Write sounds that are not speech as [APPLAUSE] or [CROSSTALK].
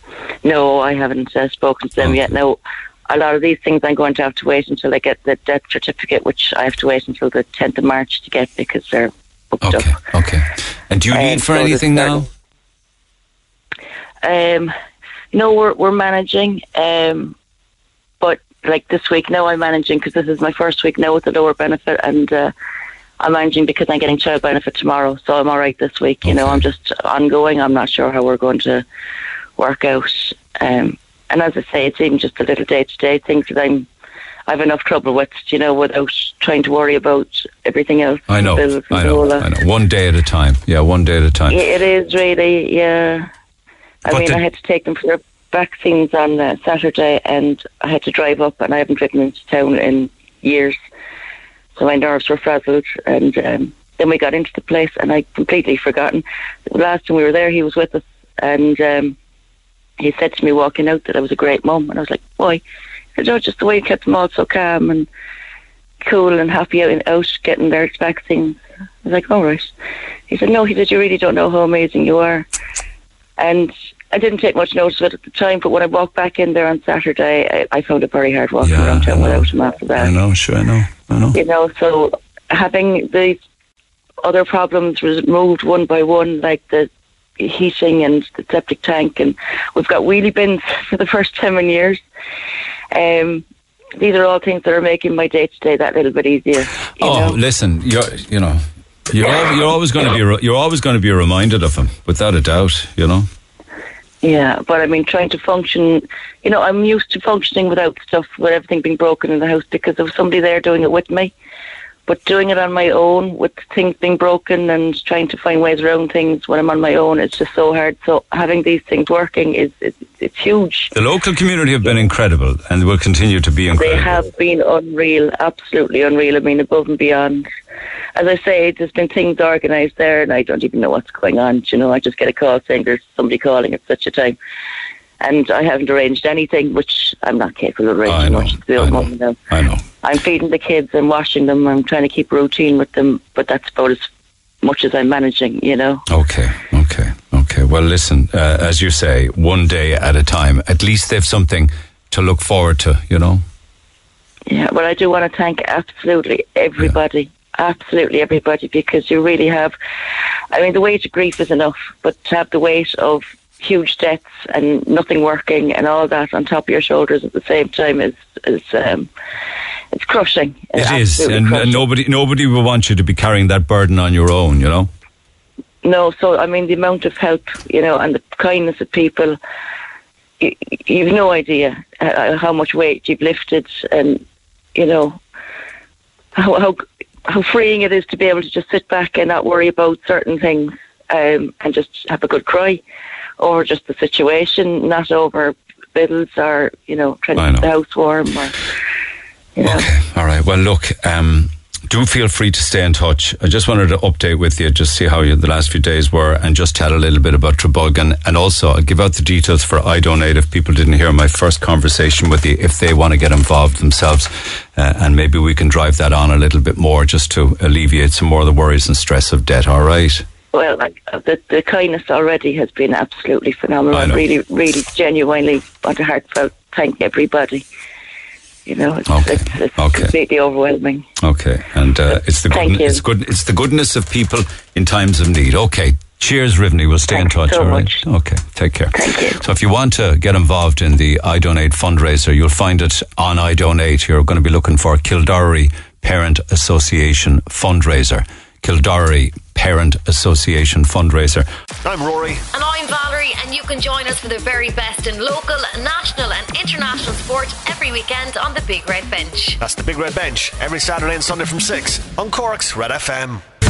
No, I haven't uh, spoken to them yet. No, a lot of these things I'm going to have to wait until I get the death certificate, which I have to wait until the 10th of March to get because they're booked Okay. Okay. And do you Um, need for so anything now? Um, no, we're we're managing, um, but like this week now I'm managing because this is my first week now with the lower benefit, and uh, I'm managing because I'm getting child benefit tomorrow, so I'm all right this week. You know, I'm just ongoing. I'm not sure how we're going to work out. Um, and as I say, it's even just the little day to day things that I'm. I've enough trouble with, you know, without trying to worry about everything else. I know. I know. I know. One day at a time. Yeah, one day at a time. Yeah, It is really, yeah. I But mean, the- I had to take them for their vaccines on uh, Saturday, and I had to drive up, and I haven't driven into town in years, so my nerves were frazzled. And um, then we got into the place, and I completely forgotten. The last time we were there, he was with us, and um, he said to me walking out that I was a great mum, and I was like, "Why?" He said, "Oh, just the way you kept them all so calm and cool and happy out, out getting their vaccines." I was like, "All right." He said, "No," he said, "You really don't know how amazing you are." And I didn't take much notice of it at the time, but when I walked back in there on Saturday, I, I found it very hard walking around town without him after that. I know. Sure, I know. I know. You know, so having these other problems removed one by one, like the heating and the septic tank, and we've got wheelie bins [LAUGHS] for the first time in years. Um, these are all things that are making my day to day that little bit easier. Oh, know? listen, you're you know, you're al- you're always going to be re- you're always going to be reminded of them, without a doubt. You know. Yeah, but I mean, trying to function, you know, I'm used to functioning without stuff, with everything being broken in the house because of somebody there doing it with me. But doing it on my own with things being broken and trying to find ways around things when I'm on my own, it's just so hard. So having these things working is, is it's huge. The local community have been incredible and will continue to be incredible. They have been unreal, absolutely unreal. I mean, above and beyond. As I say, there's been things organised there, and I don't even know what's going on. You know, I just get a call saying there's somebody calling at such a time, and I haven't arranged anything, which I'm not capable of arranging I know, much to do the moment now. I know. I'm feeding the kids and washing them. I'm trying to keep a routine with them, but that's about as much as I'm managing, you know. Okay, okay, okay. Well, listen, uh, as you say, one day at a time. At least they've something to look forward to, you know? Yeah, well, I do want to thank absolutely everybody, absolutely everybody, because you really have. I mean, the weight of grief is enough, but to have the weight of huge debts and nothing working and all that on top of your shoulders at the same time is is um, it's crushing. It's It is, and, and nobody nobody will want you to be carrying that burden on your own, you know? No, so I mean the amount of help, you know, and the kindness of people. You, you've no idea uh, how much weight you've lifted, and you know how how how freeing it is to be able to just sit back and not worry about certain things, um, and just have a good cry, or just the situation, not over bills or you know trying to keep the house warm or you know. All right. Well, look, um, do feel free to stay in touch. I just wanted to update with you, just see how you, the last few days were, and just tell a little bit about Trabolgan. And also, I'll give out the details for iDonate if people didn't hear my first conversation with you, if they want to get involved themselves. Uh, and maybe we can drive that on a little bit more just to alleviate some more of the worries and stress of debt. All right. Well, like, uh, the, the kindness already has been absolutely phenomenal. I really, really, genuinely want to heartfelt thank everybody. You know, it's, it's, it's completely overwhelming. Okay, and uh, it's the Thank good, you. it's good, it's the goodness of people in times of need. Okay, cheers, Rivney. We'll stay in touch. so all right. Okay, take care. Thank you. So, if you want to get involved in the iDonate fundraiser, you'll find it on iDonate. You're going to be looking for Kildare Parent Association fundraiser. Kildare Parent Association fundraiser. I'm Rory. And I'm Valerie, and you can join us for the very best in local, national, and international sport every weekend on the Big Red Bench. That's the Big Red Bench every Saturday and Sunday from 6 on Cork's Red FM.